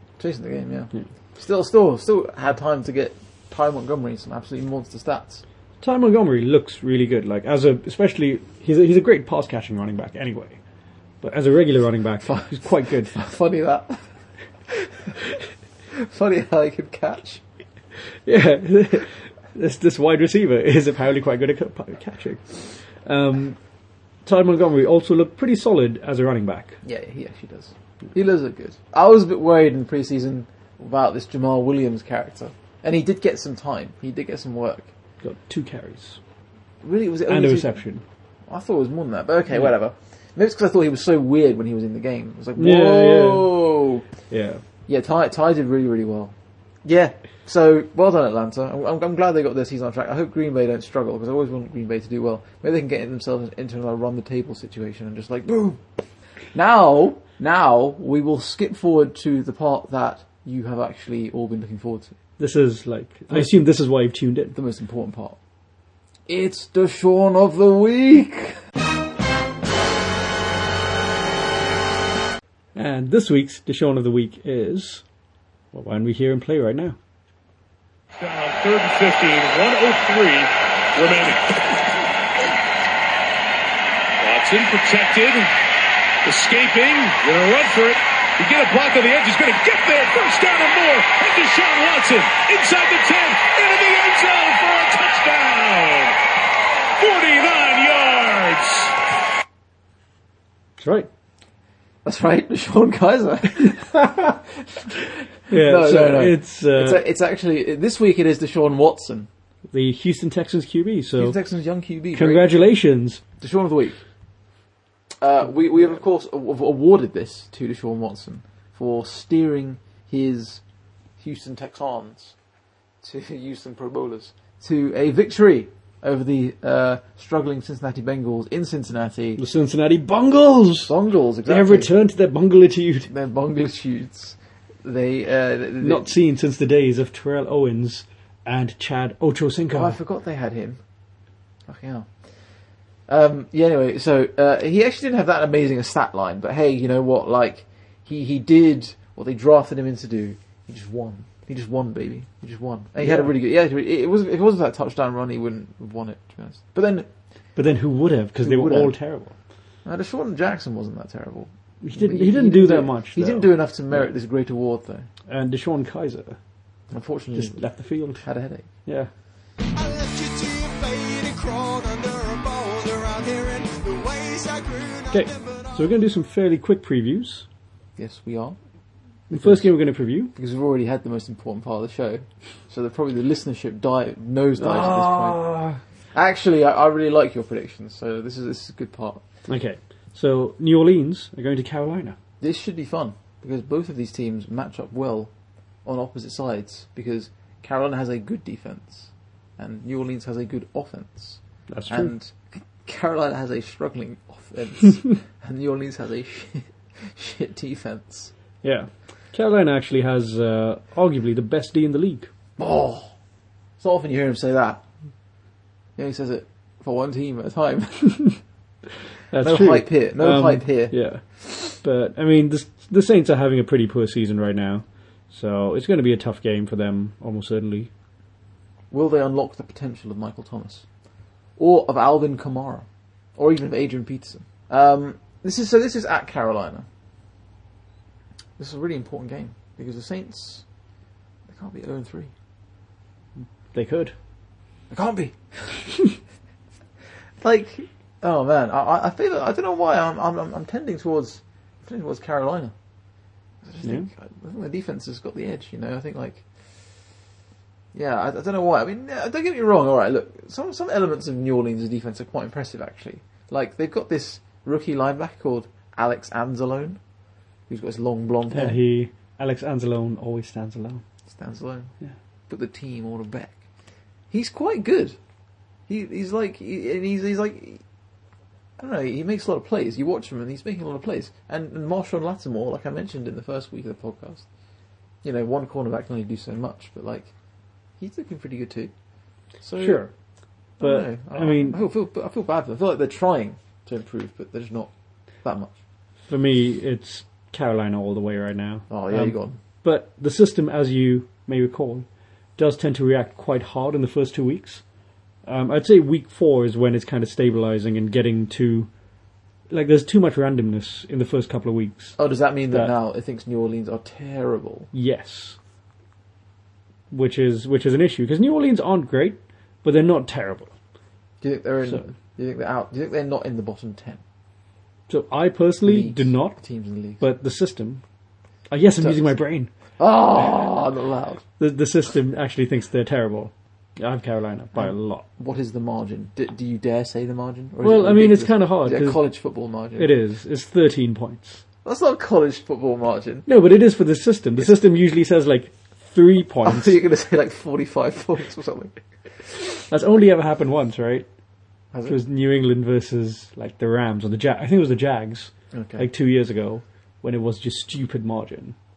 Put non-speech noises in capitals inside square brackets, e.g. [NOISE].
Chasing the game, yeah. Yeah. Still, still, still had time to get Ty Montgomery some absolutely monster stats. Ty Montgomery looks really good. Like as a, especially he's a, he's a great pass catching running back anyway. But as a regular running back, [LAUGHS] he's quite good. Funny that. [LAUGHS] Funny how they could catch. yeah, [LAUGHS] this this wide receiver is apparently quite good at ca- catching. Um, Ty Montgomery also looked pretty solid as a running back. Yeah, he actually does. He does look good. I was a bit worried in preseason about this Jamal Williams character, and he did get some time. He did get some work. Got two carries Really, was it and only a two- reception. I thought it was more than that, but okay, whatever. Maybe it's because I thought he was so weird when he was in the game. It was like, Yeah, yeah. whoa. Yeah, Yeah, Ty, Ty did really, really well. Yeah, so well done, Atlanta. I'm, I'm- I'm glad they got their season on track. I hope Green Bay don't struggle because I always want Green Bay to do well. Maybe they can get themselves into another run the table situation and just like boom. Now, now we will skip forward to the part that you have actually all been looking forward to, this is like I assume this is why you've tuned in. the most important part. It's the Sean of the week. And this week's Deshaun of the week is well, why don't we hear him play right now? down, Uh, third and 15, 103 remaining. [LAUGHS] Watson protected, escaping, gonna run for it. You get a block on the edge, he's gonna get there, first down and more, and Deshaun Watson inside the 10, into the end zone for a touchdown! 49 yards! That's right. That's right, [LAUGHS] Sean Kaiser. Yeah, [LAUGHS] No, so no, no. it's, uh, it's, a, it's actually this week. It is the Sean Watson, the Houston Texans QB. So Houston Texans young QB. congratulations. Deshaun of the week. Uh, we, we have, of course, a- a- awarded this to Deshaun Watson for steering his Houston Texans to [LAUGHS] Houston Pro Bowlers to a victory over the uh, struggling Cincinnati Bengals in Cincinnati. The Cincinnati Bungles. Bengals, They have exactly. returned to their [LAUGHS] bunglitude, Their Bengals They, uh, they not seen since the days of Terrell Owens and Chad Oh, I Ochocinco. forgot they had him. Fucking hell. Um, yeah, anyway, so uh, he actually didn't have that amazing a stat line, but hey, you know what? Like, he, he did what they drafted him in to do. He just won. He just won, baby. He just won. And he had a Yeah. really good. Yeah, it, it was. If it wasn't that touchdown run, he wouldn't have won it. To be honest. But then, But then who would have? Because Who they were would all have? terrible. uh, Deshaun Jackson wasn't that terrible. He didn't. But He, didn't do that much. He didn't though. do enough to merit this great award, though. And Deshaun Kaiser Unfortunately, just left the field. had a headache. Mm. Yeah. I left you to your fate and crawled under a boulder out here in the ways I grew. Okay. So we're going to do some fairly quick previews. Yes, we are The first game we're going to preview. because we've already had the most important part of the show, so that probably the listenership die knows dies at this Ah. point. Actually, I, I really like your predictions, so this is this is a good part. Okay. So New Orleans are going to Carolina. This should be fun because both of these teams match up well on opposite sides because Carolina has a good defense and New Orleans has a good offense That's true. and Carolina has a struggling offense [LAUGHS] and New Orleans has a [LAUGHS] shit, shit defense. yeah. Carolina actually has uh, arguably the best D in the league. Oh, it's not often you hear him say that. Yeah, he says it for one team at a time. That's No true. Um, hype here. No hype here. Yeah, but I mean, the, the Saints are having a pretty poor season right now, so it's going to be a tough game for them, almost certainly. Will they unlock the potential of Michael Thomas, or of Alvin Kamara, or even of Adrian Peterson? Um, this is so. This is at Carolina. This is a really important game because the Saints they can't be zero and three. They could. They can't be. [LAUGHS] like, oh man, I- I, I feel that- I don't know why I'm I'm, I'm- I'm tending towards I'm tending towards Carolina. I just Yeah. think I think the defense has got the edge. You know, I think like. Yeah, I, I don't know why. I mean, uh, don't get me wrong. All right, look, some some elements of New Orleans' defense are quite impressive, actually. Like they've got this rookie linebacker called Alex Anzalone, who's got his long blonde hair. And he, Alex Anzalone, always stands alone. Stands alone. Yeah. Put the team on the back. He's quite good. He he's like he, and he's he's like I don't know. He makes a lot of plays. You watch him and he's making a lot of plays. And, and Marshawn Lattimore, like I mentioned in the first week of the podcast, you know, one cornerback can only do so much, but like he's looking pretty good too. So Sure, I but don't know. I mean, I feel, feel I feel bad. For them. I feel like they're trying to improve, but they're just not that much. for me, it's Carolina all the way right now. Oh yeah, Um, you got him. But the system, as you may recall, does tend to react quite hard in the first two weeks. Um, I'd say week four is when it's kind of stabilizing and getting to, like, there's too much randomness in the first couple of weeks. Oh, does that mean that that- now it thinks New Orleans are terrible? Yes, which is which is an issue because New Orleans aren't great, but they're not terrible. Do you think they're in? So- do you think they're out? Do you think they're not in the bottom ten? So I personally leagues? do not, teams in the league. but the system. Uh, yes, I'm So- using my brain. Ah, not allowed. The the system actually thinks they're terrible. I'm Carolina by a lot. What is the margin? Do, do you dare say the margin? Or is Well, it I mean, it's ridiculous? kinda hard, Is it a 'cause- college football margin. It is. It's 13 points. That's not a college football margin. No, but it is for the system. The system usually says like three I [LAUGHS] [LAUGHS] points. thought you were going to say like forty-five [LAUGHS] points or something. That's only ever happened once, right? Has It it? was New England versus like the Rams or the Jag. I think it was the Jags, Okay, like two years ago, when it was just stupid margin.